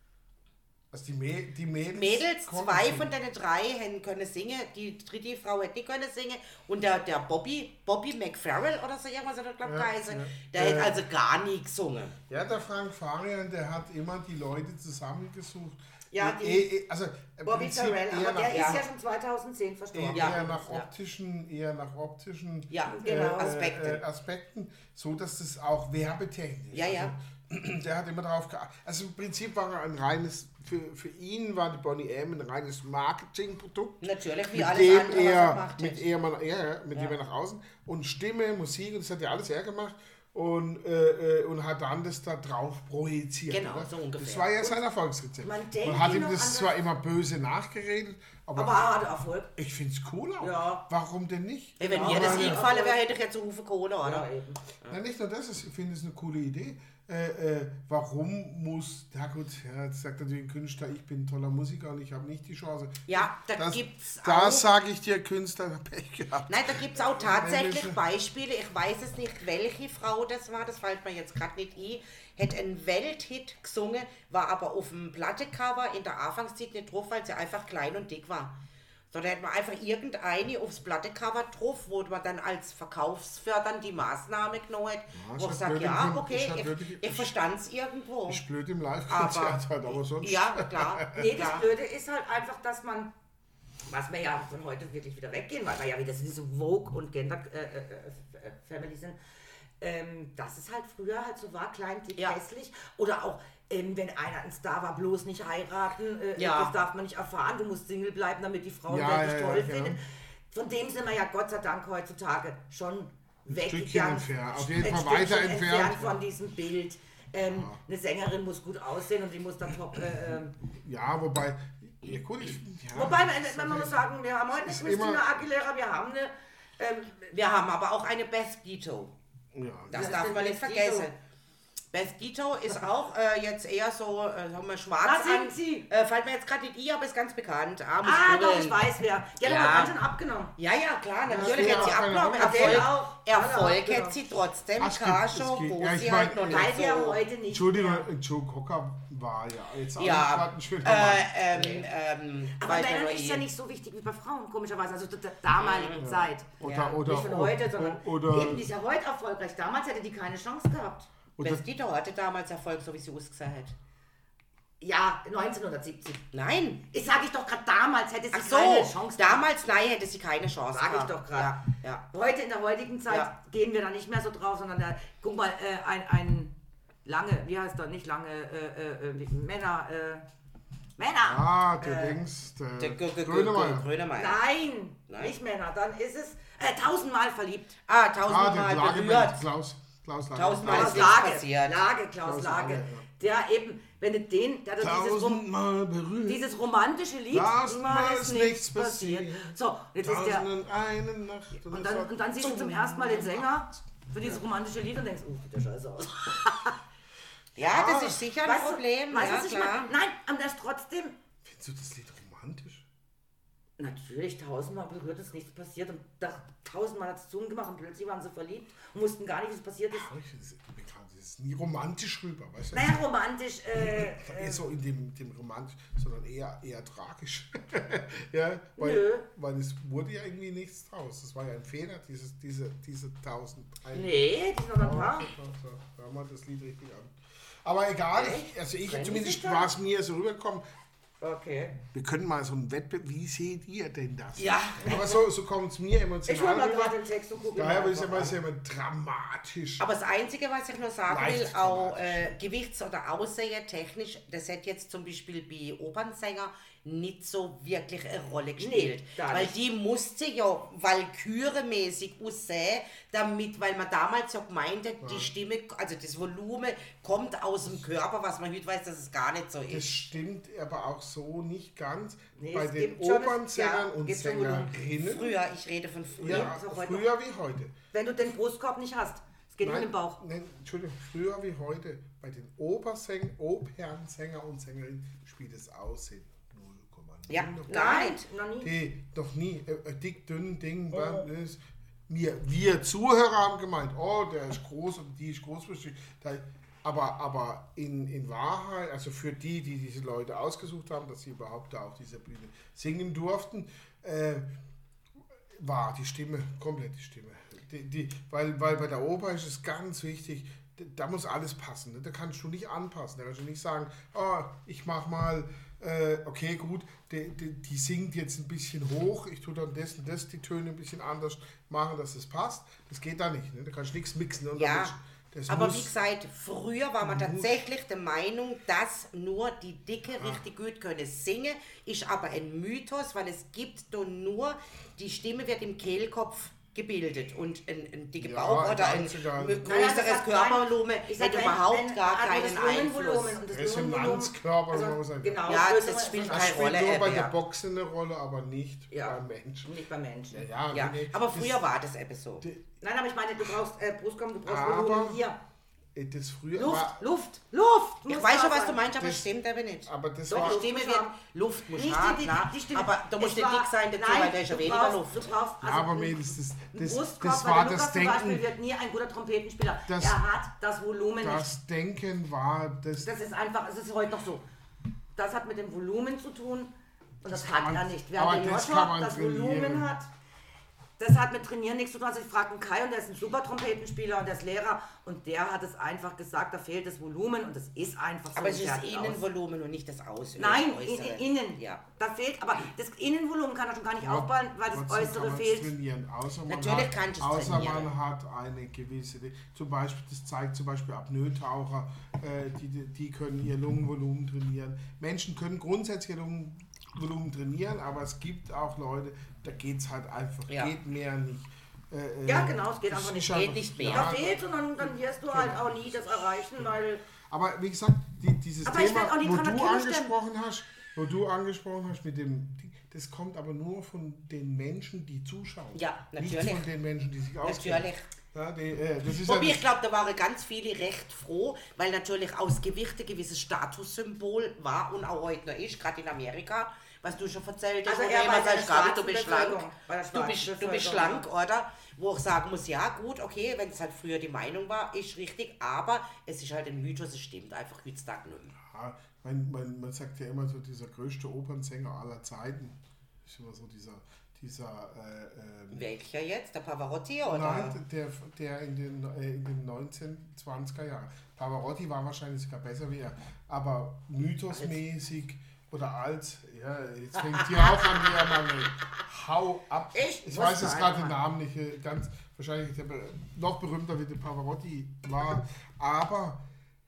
Also die, Mä die Mädels, Mädels, zwei singen. von den drei hätten können singen, die dritte Frau hätte nicht können singen und der, der Bobby, Bobby McFerrell oder so irgendwas hat er glaube ich Ja, geheißen, ja. der Äh, hätte also gar nie gesungen. Ja, der Frank Farian, der hat immer die Leute zusammengesucht. Ja, die- eh- also im Bobby Farrell, aber der nach, ist ja schon 2010 eher, verstorben. Ja. eher nach Ja. optischen, eher nach optischen Ja, genau. Aspekte. Äh, Aspekten, so dass das auch werbetechnisch. Ja, ja. Also, der hat immer darauf geachtet. Also im Prinzip war er ein reines, für, für ihn war die Bonnie M ein reines Marketingprodukt. Natürlich, wie mit alles dem andere, was er er, mit er, man, ja, ja, mit dem er nach außen und Stimme, Musik und das hat er alles er gemacht und, äh, äh, und hat dann das da drauf projiziert. Genau, oder? so ungefähr. Das war ja sein Erfolgsrezept. man denkt man hat ihn ihm das zwar immer böse nachgeredet, aber, Aber er hatte Erfolg. ich finde es cool auch. Ja. Warum denn nicht? Ey, wenn Ja, mir das aber- eingefallen wäre, hätte ich jetzt einen Hufe Kohle, oder? Ja, eben. Ja, nicht nur das, ich finde es eine coole Idee. Äh, äh, warum muss, ja gut, ja, jetzt sagt natürlich ein Künstler, ich bin ein toller Musiker und ich habe nicht die Chance. Ja, da das, gibt's Da auch- sage ich dir, Künstler, Pech gehabt. Nein, da gibt es auch tatsächlich Beispiele. Ich weiß es nicht, welche Frau das war, das fällt mir jetzt gerade nicht ein. Hätte einen Welthit gesungen, war aber auf dem Plattecover in der Anfangszeit nicht drauf, weil sie einfach klein und dick war. So, da hätte man einfach irgendeine aufs Plattecover drauf, wo man dann als verkaufsfördernd die Maßnahme genommen hat. Ja, wo ist ich halt sage, ja, im Kon- okay, ist halt ich, blöd- ich verstand es irgendwo. Ich blöd im Live-Konzert halt, aber sonst. Ja, klar. Nee, das. Blöde ist halt einfach, dass man, was wir ja von heute wirklich wieder weggehen, weil wir ja wieder so diese Vogue und Gender äh, äh, äh, Family sind, ähm, dass es halt früher halt so war, klein, dick, Ja. hässlich. Oder auch, ähm, wenn einer ein Star war, bloß nicht heiraten. Äh, Ja. Das darf man nicht erfahren. Du musst Single bleiben, damit die Frauen Ja, dich ja, toll finden. Von dem sind wir ja Gott sei Dank heutzutage schon Stückchen weggegangen. entfernt, auf jeden Fall weiter Stückchen entfernt. von diesem Bild. Ähm, Eine Sängerin muss gut aussehen und die muss dann top. Äh, ähm, Ja, wobei, ja gut, ich, ja, wobei, man, man muss sagen, wir haben heute eine ist Christina Aguilera, wir haben eine. Ähm, Wir haben aber auch eine Beth Gito. Ja, Das Was darf man nicht vergessen. Beth Gito ist auch äh, jetzt eher so, äh, sagen wir, schwarz Was singt an. sie? Äh, fällt mir jetzt gerade nicht i, aber ist ganz bekannt. Armes ah, doch, Grillen. ich weiß wer. Die hat Ja. aber ganz schön abgenommen. Ja, ja, klar, natürlich Ja, hat sie abgenommen. Erfolg, auch. Erfolg auch, hat sie trotzdem. Ach, es gibt- Carshow, es gibt- wo ja, ich sie mein, halt noch Weil nicht wir so... heute nicht. Entschuldigung, Joe Cocker war ja jetzt auch Ja, gerade ein schöner äh, ähm, ähm, Aber weiß Männer nur ist ja nicht so wichtig wie bei Frauen, komischerweise. Also der damaligen Zeit. Oder, ja, oder, Nicht von heute, sondern eben, die ist ja heute erfolgreich. Damals hätte die keine Chance gehabt. Oder, Beth Gito hatte damals Erfolg, so wie sie ausgesehen hat. Ja, 1970. Nein. Ich sage ich doch gerade, damals hätte sie Ach so, keine Chance damals, nein, hätte sie keine Chance Sag ich doch gerade. Ja, ja. Heute in der heutigen Zeit Ja. gehen wir da nicht mehr so drauf, sondern da, guck mal, äh, ein, ein lange, wie heißt das, nicht lange, äh, äh, äh, Männer, äh, Männer! ah, der Dings, der, Der Grönemeyer. Grönemeyer. Nein, Nein. nicht Männer, dann ist es äh, tausendmal verliebt. Ah, Ah, tausendmal Lagemann, berührt. Klaus, Klaus Lagemann. Tausendmal Klaus Lage, passiert. Lage, Klaus Klaus Lage. Lage, Der eben, wenn du den, der hat dieses, Rom, Tausendmal berührt. dieses romantische Lied, Tausendmal immer ist nichts passiert. So, jetzt ist der, Tausend und eine Nacht. und dann, und dann siehst du zum ersten Mal den Sänger für dieses romantische Lied und denkst, oh, sieht der scheiße aus. Ja, das ist sicher ein Weißt du- Problem. Weißt du, ja, was ich meine? Nein, aber das trotzdem, Findest du das Lied romantisch? Natürlich, tausendmal berührt ist nichts passiert und da, tausendmal hat es zu gemacht und plötzlich waren sie verliebt und wussten gar nicht, was passiert ist. Das kam das ist nie romantisch rüber, weißt du? Naja, romantisch, äh, eher so in dem, dem romantisch, sondern eher, eher tragisch. ja, weil, Nö. weil es wurde ja irgendwie nichts draus. Das war ja ein Fehler, dieses, diese, diese tausend. Nee, die sind noch ein paar. So. Hör mal das Lied richtig an. Aber egal, ich, also ich Kennen zumindest war es mir so rübergekommen. Okay. Wir können mal so einen Wettbewerb. Wie seht ihr denn das? Ja. Aber so, so kommt es mir Ich hol emotional mal gerade den Text und gucke Daher würde ich sagen, an. ist ja immer dramatisch. Aber das Einzige, was ich nur sagen Leicht will, auch äh, Gewichts- oder Aussehentechnisch, das hat jetzt zum Beispiel bei Opernsänger nicht so wirklich eine Rolle gespielt. gar weil die musste ja walküremäßig aussehen, damit, weil man damals ja gemeint hat, die Stimme, also das Volumen kommt aus dem Körper, was man heute weiß, dass es gar nicht so Das ist. stimmt aber auch so nicht ganz. Nee, Bei es den Opernsängern ja, und. Sängerinnen. Früher, ich rede von früher. Ja, heute früher wie heute. Wenn du den Brustkorb nicht hast. Es geht nur in den Bauch. Nein, Entschuldigung, früher wie heute. Bei den Opernsäng Opernsänger und Sängerinnen spielt das Aussehen 0,0. Ja, noch nein. noch nie. Die, noch nie. Äh, äh, dick, dünn, Ding. bam, ist- Wir, wir Zuhörer haben gemeint, oh, der ist groß und die ist großbrüstig. Da- Aber, aber in, in Wahrheit, also für die, die diese Leute ausgesucht haben, dass sie überhaupt da auf dieser Bühne singen durften, äh, war die Stimme, komplett die Stimme. Die, die, weil, weil bei der Oper ist es ganz wichtig, da muss alles passen. Ne? Da kannst du nicht anpassen. Da kannst du nicht sagen, oh, ich mach mal, äh, okay, gut, die, die, die singt jetzt ein bisschen hoch, ich tue dann das und das, die Töne ein bisschen anders machen, dass es passt. Das geht da nicht. Ne? Da kannst du nichts mixen. Und Ja, damit- das aber muss- wie gesagt, früher war man tatsächlich der Meinung, dass nur die Dicke richtig gut können singen, ist aber ein Mythos, weil es gibt nur, die Stimme wird im Kehlkopf gebildet und ein, ein dicker Ja, Bauch oder ein egal. größeres das Körpervolumen hat wenn- überhaupt wenn- gar also keinen das Einfluss. und das Resonanzkörper, sagen. Genau, Ja, größere- das spielt das keine spielt Rolle, nur bei äh, der ja. Boxen eine Rolle, aber nicht Ja. beim Menschen. Nicht bei Menschen. Ja, Ja, nee, aber das- früher war das eben so. Nein, aber ich meine, du brauchst äh, Brustkorb, du brauchst Aber- Volumen hier. Äh, Das früher Luft, war, Luft, Luft! Ich weiß schon, was du meinst, aber Das- es stimmt eben nicht. aber das Doch, war, Luft Stimme muss wird. Luft muss Nicht haben, die, die, klar, die Stimme. aber da muss Es nicht war- dick sein dazu, Nein, weil da ist ja du weniger brauchst- Luft. Du brauchst, ja, also aber ein Mädels, das, das, das weil war das Lukas zum Beispiel Denken, wird nie ein guter Trompetenspieler. Das- er hat das Volumen nicht. das Denken war das, Das ist einfach, es ist heute noch so. Das hat mit dem Volumen zu tun und das, kann hat man- er nicht. Wer aber den das man das. Volumen hat, das hat mit Trainieren nichts zu tun. Also ich fragte Kai und der ist ein super Trompetenspieler und der ist Lehrer und der hat es einfach gesagt, da fehlt das Volumen und das ist einfach so. Aber es ist. Innenvolumen und nicht das Außen. Nein, das in, innen. Ja. Da fehlt, aber das Innenvolumen kann er schon gar nicht aufbauen, weil das Äußere kann fehlt. Trainieren. Außer man Natürlich hat, du es außer trainieren. man hat eine gewisse, zum Beispiel, das zeigt zum Beispiel Apnoe-Taucher, äh, die, die können ihr Lungenvolumen trainieren. Menschen können grundsätzlich ihr Lungenvolumen trainieren, aber es gibt auch Leute, da geht es halt einfach, Ja. geht mehr nicht. Äh, äh, Ja, genau, es geht einfach nicht. Geht nicht mehr. Da Ja, fehlt und dann, dann wirst du halt auch nie das erreichen, weil Aber wie gesagt, die, dieses Aber Thema, wo du angesprochen hast, wo du angesprochen hast mit dem, das kommt aber nur von den Menschen, die zuschauen. Ja, Nicht natürlich. von den Menschen, die sich auskennen. Natürlich. Ja, die, äh, Wobei ich glaube, da waren ganz viele recht froh, weil natürlich aus Gewicht ein gewisses Statussymbol war und auch heute noch ist, gerade in Amerika, was du schon erzählt hast. Also wo immer der sagst, Gabi, du bist schlank. Du bist, du bist schlank, oder? Wo ich sagen muss, ja gut, okay, wenn es halt früher die Meinung war, ist richtig, aber es ist halt ein Mythos, es stimmt einfach heutzutage nicht mehr. Ja, man, man, man sagt ja immer so, dieser größte Opernsänger aller Zeiten ist immer so dieser, dieser äh, ähm, Welcher jetzt? Der Pavarotti oder? Nein, der, der in den, äh, in den 1920er Jahren. Pavarotti war wahrscheinlich sogar besser wie er, aber mythosmäßig oder als, ja, jetzt fängt hier auch an, hier mal Hau ab. Ich ich weiß jetzt gerade den. Namen nicht, äh, ganz wahrscheinlich noch berühmter wie der Pavarotti war, aber